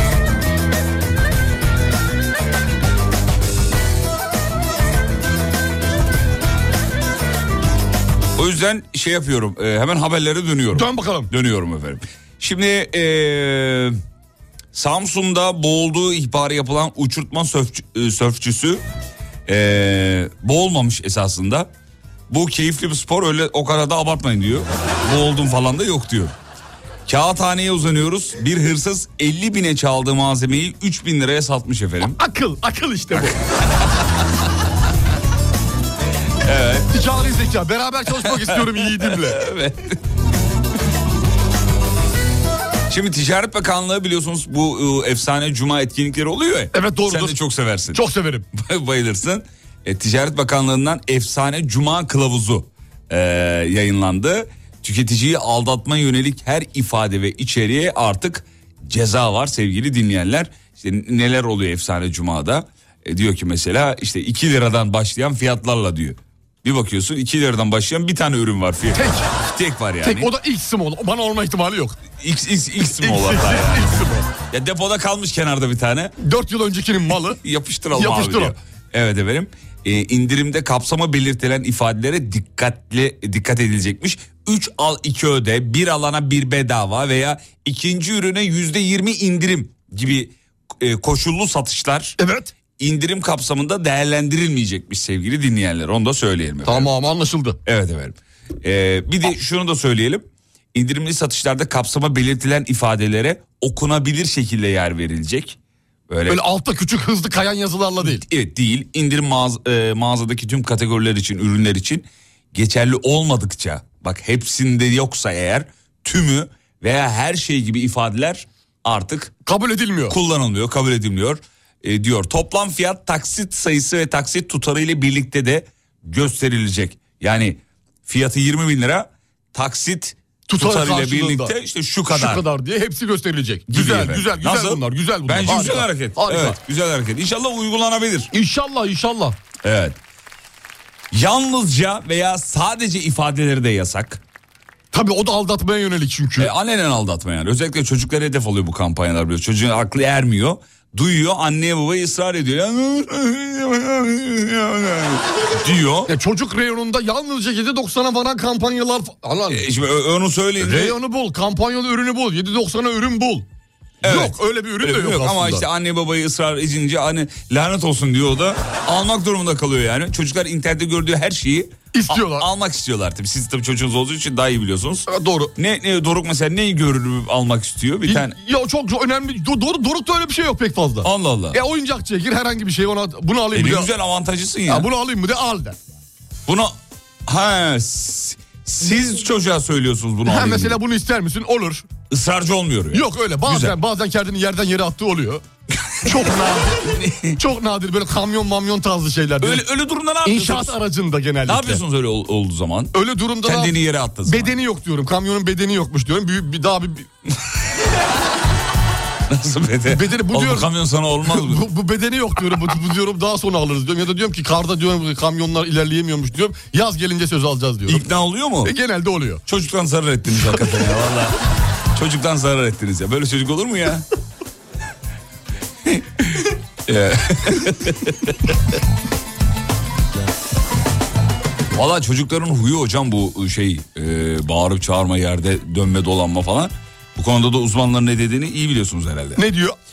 O yüzden şey yapıyorum, e, hemen haberlere dönüyorum. Dön bakalım. Dönüyorum efendim. Şimdi eee, Samsun'da boğulduğu ihbarı yapılan uçurtma sörfçü- e, sörfçüsü eee, boğulmamış esasında. Bu keyifli bir spor öyle o kadar da abartmayın diyor. Boğuldum falan da yok diyor. Kağıthaneye uzanıyoruz. Bir hırsız 50 bine çaldığı malzemeyi 3 bin liraya satmış efendim. Akıl, akıl işte bu. Ah. evet. Ticari zeka. Beraber çalışmak istiyorum yiğidimle. Evet. Şimdi Ticaret Bakanlığı biliyorsunuz bu e, efsane cuma etkinlikleri oluyor ya. Evet, doğrudur. Sen de çok seversin. Çok severim. bayılırsın. E, Ticaret Bakanlığı'ndan efsane Cuma kılavuzu e, yayınlandı. Tüketiciyi aldatma yönelik her ifade ve içeriğe artık ceza var sevgili dinleyenler. İşte neler oluyor efsane Cuma'da? E, diyor ki mesela işte 2 liradan başlayan fiyatlarla diyor. Bir bakıyorsun 2 liradan başlayan bir tane ürün var. Fiyat. Tek. Tek var yani. Tek o da ilk small. Bana olma ihtimali yok. X, X, X mi olan X, daha yani? X small. Ya depoda kalmış kenarda bir tane. 4 yıl öncekinin malı. Yapıştıralım abi Yapıştıralım. diyor. Evet efendim. Ee, indirimde kapsama belirtilen ifadelere dikkatli dikkat edilecekmiş. 3 al 2 öde, bir alana bir bedava veya ikinci ürüne %20 indirim gibi e, koşullu satışlar Evet. indirim kapsamında değerlendirilmeyecekmiş sevgili dinleyenler. Onu da söyleyelim. efendim. Tamam anlaşıldı. Evet efendim. Ee, bir de şunu da söyleyelim. İndirimli satışlarda kapsama belirtilen ifadelere okunabilir şekilde yer verilecek. Böyle, Böyle altta küçük hızlı kayan yazılarla değil. evet değil. İndirim mağaz- e, mağazadaki tüm kategoriler için, ürünler için geçerli olmadıkça bak hepsinde yoksa eğer tümü veya her şey gibi ifadeler artık Kabul edilmiyor. kullanılmıyor, kabul edilmiyor e, diyor. Toplam fiyat taksit sayısı ve taksit tutarı ile birlikte de gösterilecek. Yani fiyatı 20 bin lira taksit Tutarı tutarı ile karşılığında. birlikte işte şu kadar. Şu kadar diye hepsi gösterilecek. gibi Güzel, efendim. güzel, güzel Nasıl? bunlar, güzel bunlar. Bence Harika, güzel hareket. Harika. Evet, güzel hareket. İnşallah uygulanabilir. İnşallah, inşallah. Evet. Yalnızca veya sadece ifadeleri de yasak. Tabii o da aldatmaya yönelik çünkü. E, alenen aldatma yani. Özellikle çocuklara hedef oluyor bu kampanyalar biliyor. Çocuğun aklı ermiyor. Duyuyor anneye babaya ısrar ediyor. diyor. Ya çocuk reyonunda yalnızca 7.90'a varan kampanyalar... Allah, E, şimdi ö- onu söyleyin. reyonu bul, kampanyalı ürünü bul, 7.90'a ürün bul. Evet. Yok öyle bir ürün de yok, aslında. ama işte anne babayı ısrar edince hani lanet olsun diyor o da almak durumunda kalıyor yani. Çocuklar internette gördüğü her şeyi İstiyorlar. a- almak istiyorlar tabii. Siz tabii çocuğunuz olduğu için daha iyi biliyorsunuz. Ha, doğru. Ne, ne Doruk mesela neyi görür almak istiyor bir tane. Ya çok, çok önemli. Do- Doruk, Doruk'ta öyle bir şey yok pek fazla. Allah Allah. E oyuncakçıya gir herhangi bir şey ona bunu E, alayım ne mı? de- güzel avantajlısın ya. Ya bunu alayım mı de al de. Bunu ha s- siz çocuğa söylüyorsunuz bunu. Ha, alayım mesela diye. bunu ister misin? Olur. ısrarcı olmuyor. yani. Yok öyle. Bazen Güzel. bazen kendini yerden yere attığı oluyor. çok nadir. çok nadir böyle kamyon mamyon tarzı şeyler. Öyle öyle durumda ne yapıyorsunuz? İnşaat aracında genellikle. ne yapıyorsunuz öyle ol- olduğu zaman? Öyle durumda ne Kendini yap- yere attın. zaman. Bedeni yok diyorum. Kamyonun bedeni yokmuş diyorum. Bir, bir daha bir, bir- Nasıl beden? Bedeni bu Oğlum, diyor- kamyon sana olmaz mı? bu, bu bedeni yok diyorum. Bu, bu diyorum daha sonra alırız diyorum. Ya da diyorum ki karda diyorum kamyonlar ilerleyemiyormuş diyorum. Yaz gelince söz alacağız diyorum. İkna oluyor mu? E, genelde oluyor. Çocuktan zarar ettiniz hakikaten ya valla. Çocuktan zarar ettiniz ya. Böyle çocuk olur mu ya? Ya. Valla çocukların huyu hocam bu şey e, bağırıp çağırma yerde dönme dolanma falan. Bu konuda da uzmanların ne dediğini iyi biliyorsunuz herhalde. Ne diyor?